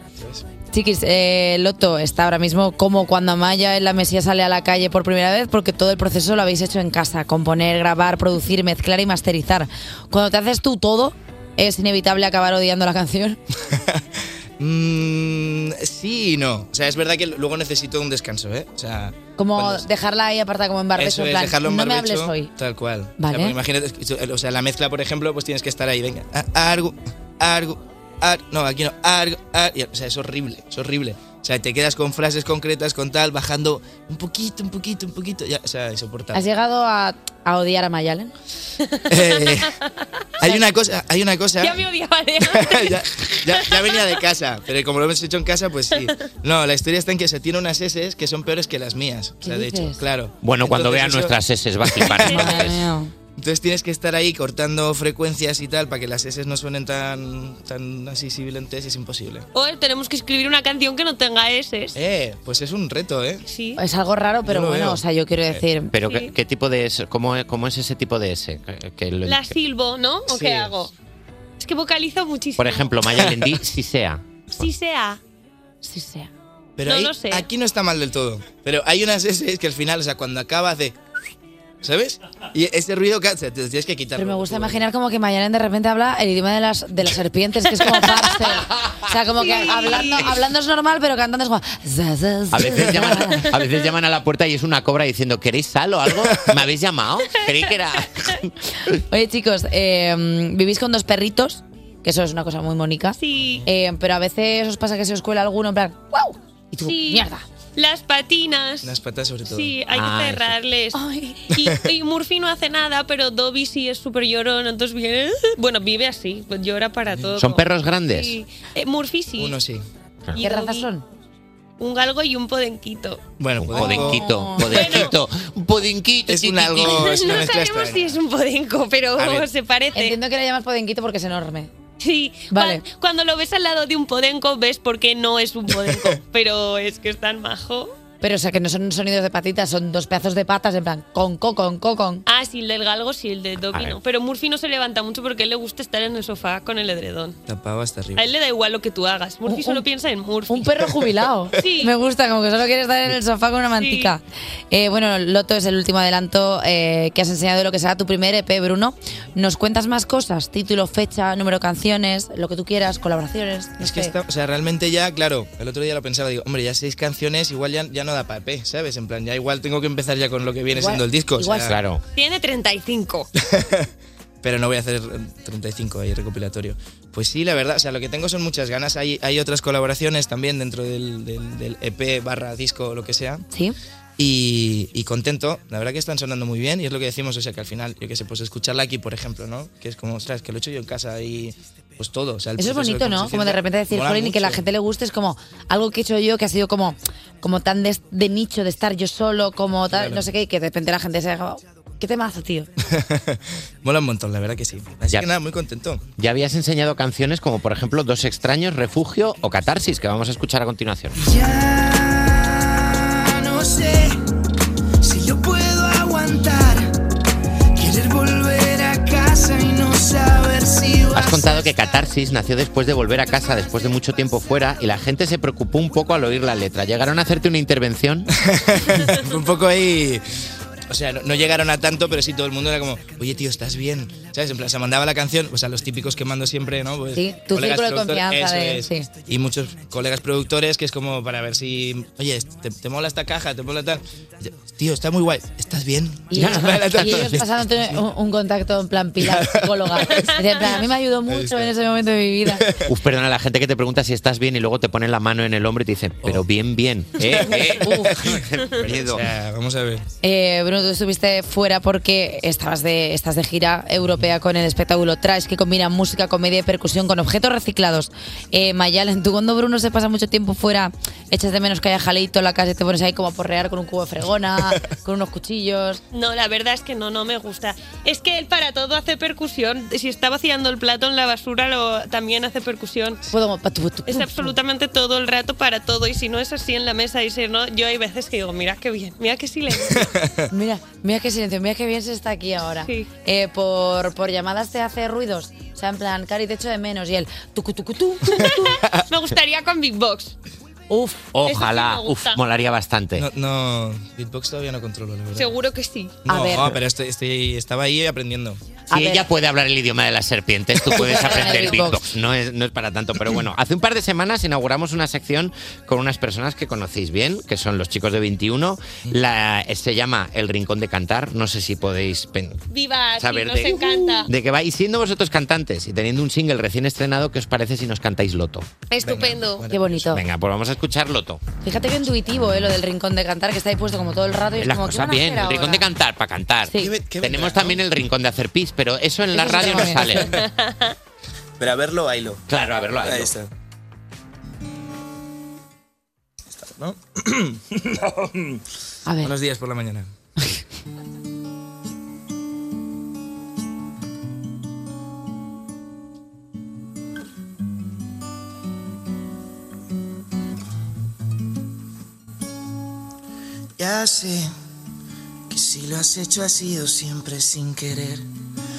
Chiquis, eh, Loto está ahora mismo como cuando Amaya en la Mesía sale a la calle por primera vez, porque todo el proceso lo habéis hecho en casa: componer, grabar, producir, mezclar y masterizar. Cuando te haces tú todo, es inevitable acabar odiando la canción. Mm, sí y no. O sea, es verdad que luego necesito un descanso, ¿eh? O sea, Como cuando- dejarla ahí apartada, como en barbecho, Eso en es, plan, dejarlo en no me barbecho, hables hoy. Tal cual. O sea, Vale. porque imagínate, o sea, la mezcla, por ejemplo, pues tienes que estar ahí, venga, a- algo, algo, ar- no, aquí no, algo, ar- y, o sea, es horrible, es horrible. O sea, te quedas con frases concretas, con tal, bajando un poquito, un poquito, un poquito, ya, o sea, insoportable. ¿Has llegado a, a odiar a Mayalen? Eh, hay una cosa, hay una cosa. Ya me odiaba de ya, ya- ya venía de casa, pero como lo hemos hecho en casa, pues sí. No, la historia está en que se tiene unas S que son peores que las mías. O sea, de hecho, claro. Bueno, cuando Entonces vean eso- nuestras heces va a flipar. entonces. Entonces tienes que estar ahí cortando frecuencias y tal para que las S no suenen tan, tan así sibilantes y es imposible. O tenemos que escribir una canción que no tenga S. Eh, pues es un reto, ¿eh? Sí. Es algo raro, pero Yo lo bueno, veo. o sea, yo quiero decir. Pero ¿qué, qué tipo de S? ¿Cómo es, cómo es ese tipo de S? Que- que lo- La silbo, ¿no? ¿O Sí. qué hago? Es que vocalizo muchísimo. por ejemplo, Mayalen, di si sea. Sí sea. Sí sea. Pero No ahí- lo sé. aquí no está mal del todo. Pero hay unas S que al final, o sea, cuando acabas de... ¿Sabes? Y ese ruido que hace, te tienes que quitarlo. Pero me gusta imaginar como que Mayalen de repente habla el idioma de las, de las serpientes, que es como parcel. O sea, como que Sí. hablando, hablando es normal, pero cantando es como. za, za, za. A veces, llaman, a veces llaman a la puerta y es una cobra diciendo, ¿queréis sal o algo? ¿Me habéis llamado? Creí que era... Oye, chicos, eh, vivís con dos perritos, que eso es una cosa muy mónica. Eh, Sí. pero a veces os pasa que se os cuela alguno, en plan, ¡wow! Y tú, Sí. ¡mierda! Las patinas. Las patas sobre todo. Ah, Sí, hay que cerrarles. Y, y Murphy no hace nada, pero Dobby sí es súper llorón, entonces viene... Bueno, vive así, pues llora para todo. ¿Son perros grandes? Sí. Eh, Murphy sí. Uno sí. Claro. ¿Qué razas son? Un galgo y un podenquito. Bueno, pues- un podenquito, podenquito, un podenquito. Es un algo- chiquitín. es una no mezcla sabemos extraña. ¿eh? si es un podenco, pero A ver. se parece. Entiendo que le llamas podenquito porque es enorme. Sí, Vale. cuan- cuando, lo ves al lado de un podenco, ves por qué no es un podenco, pero es que es tan majo. Pero, o sea, que no son sonidos de patitas, son dos pedazos de patas, en plan, con, con, con, con, con. Ah, sí, el del galgo, sí, el de Dobby ver. no. Pero Murphy no se levanta mucho porque a él le gusta estar en el sofá con el edredón. Tapado hasta arriba. A él le da igual lo que tú hagas. Uh, Murphy solo piensa en Murphy. Un perro jubilado. Me gusta, como que solo quieres estar en el sofá con una mantica. Eh, bueno, Loto es el último adelanto eh, que has enseñado de lo que será tu primer EP, Bruno. ¿Nos cuentas más cosas? Título, fecha, número de canciones, lo que tú quieras, colaboraciones. no Es que sé. está- o sea, realmente ya, claro, el otro día lo pensaba, digo, hombre, ya seis canciones, igual ya, ya no da para EP, ¿sabes? En plan, ya igual tengo que empezar ya con lo que viene Igual- siendo el disco. o igual sea, sí. Tiene 35. Pero no voy a hacer eh, 35 ahí recopilatorio. Pues sí, la verdad, o sea, lo que tengo son muchas ganas. Hay, hay otras colaboraciones también dentro del, del- del EP barra disco o lo que sea. Sí. Y, y contento, la verdad que están sonando muy bien y es lo que decimos, o sea, que al final, yo qué sé, pues escucharla aquí, por ejemplo, ¿no? Que es como, ostras, que lo he hecho yo en casa y pues todo. o sea, el Eso es proceso de bonito, ¿no? composición Como de repente decir, mola jolín, y que la mucho. gente le guste, es como algo que he hecho yo que ha sido como, como tan de, de nicho, de estar yo solo, como tal, Claro. no sé qué, y que de repente la gente se ha ¿Qué temazo, tío? Mola un montón, la verdad que sí. Así Ya. que nada, muy contento. Ya habías enseñado canciones como, por ejemplo, Dos extraños, Refugio o Catarsis, que vamos a escuchar a continuación. no sé si yo puedo aguantar. Querer volver a casa y no saber si Has vas contado que Catarsis nació después de volver a casa después de mucho tiempo fuera y la gente se preocupó un poco al oír la letra. ¿Llegaron a hacerte una intervención? Fue un poco ahí. O sea, no, no llegaron a tanto, pero sí todo el mundo era como, oye tío, ¿estás bien? ¿Sabes? En plan, se mandaba la canción, o sea, los típicos que mando siempre, ¿no? Pues, Sí, tu colegas círculo de productores, confianza de- eso sí. es. Y muchos colegas productores que es como para ver si, oye, ¿te, te mola esta caja? ¿Te mola tal? Tío, está muy guay. ¿Estás bien? Y, y ellos pasándote un, un contacto en plan pilar psicóloga. Decía, en plan, a mí me ayudó mucho en ese momento de mi vida. Uf, perdona, la gente que te pregunta si estás bien y luego te ponen la mano en el hombro y te dicen, Oh. pero bien, bien. Eh, eh. Miedo. O sea, vamos a ver. Eh, Bruno, tú estuviste fuera porque estabas de, estás de gira europea europea con el espectáculo Trash, que combina música, comedia y percusión con objetos reciclados. Eh, Mayal, en tu cuando Bruno se pasa mucho tiempo fuera, echas de menos que haya jaleito en la casa y te pones ahí como a porrear con un cubo de fregona, con unos cuchillos. No, la verdad es que no, no me gusta. Es que él para todo hace percusión. Si está vaciando el plato en la basura, lo, también hace percusión. Puedo, Es absolutamente todo el rato para todo. Y si no es así en la mesa y si no, yo hay veces que digo, mira qué bien, mira qué silencio. Mira, mira qué silencio, mira qué bien se está aquí ahora. Eh, por, por llamadas te hace ruidos. O sea, en plan, Cari, te echo de menos. Y él, tucu, tucu, tu, tu, tu. Me gustaría con Big Box. Uf, Ojalá, Eso sí me uf, gusta. molaría bastante. No, no, beatbox todavía no controlo, la verdad. Seguro que sí. No, ah, pero estoy, estoy- estaba ahí aprendiendo. Si ella puede hablar el idioma de las serpientes, tú puedes aprender El beatbox. beatbox. No es, no es para tanto, pero bueno. Hace un par de semanas inauguramos una sección con unas personas que conocéis bien, que son los chicos de 21. La, eh, se llama El Rincón de Cantar. No sé si podéis pen- Viva, sí, saber nos de, encanta. de qué va. Y siendo vosotros cantantes y teniendo un single recién estrenado, ¿qué os parece si nos cantáis Loto? Estupendo. Qué bonito. Venga, pues vamos a escuchar Loto. Fíjate qué intuitivo, ¿eh? Lo del rincón de cantar, que está ahí puesto como todo el rato. Y es Las como, ¿qué cosas van a pues bien, hacer el rincón ahora? de cantar, para cantar. Sí. Tenemos también el rincón de hacer pis, pero eso en la Eso sí radio no está sale. bien. Pero a verlo, bailo. Claro, a verlo. a Ahí verlo. está. Está, ¿no? Buenos días por la mañana. Ya sé que si lo has hecho ha sido siempre sin querer,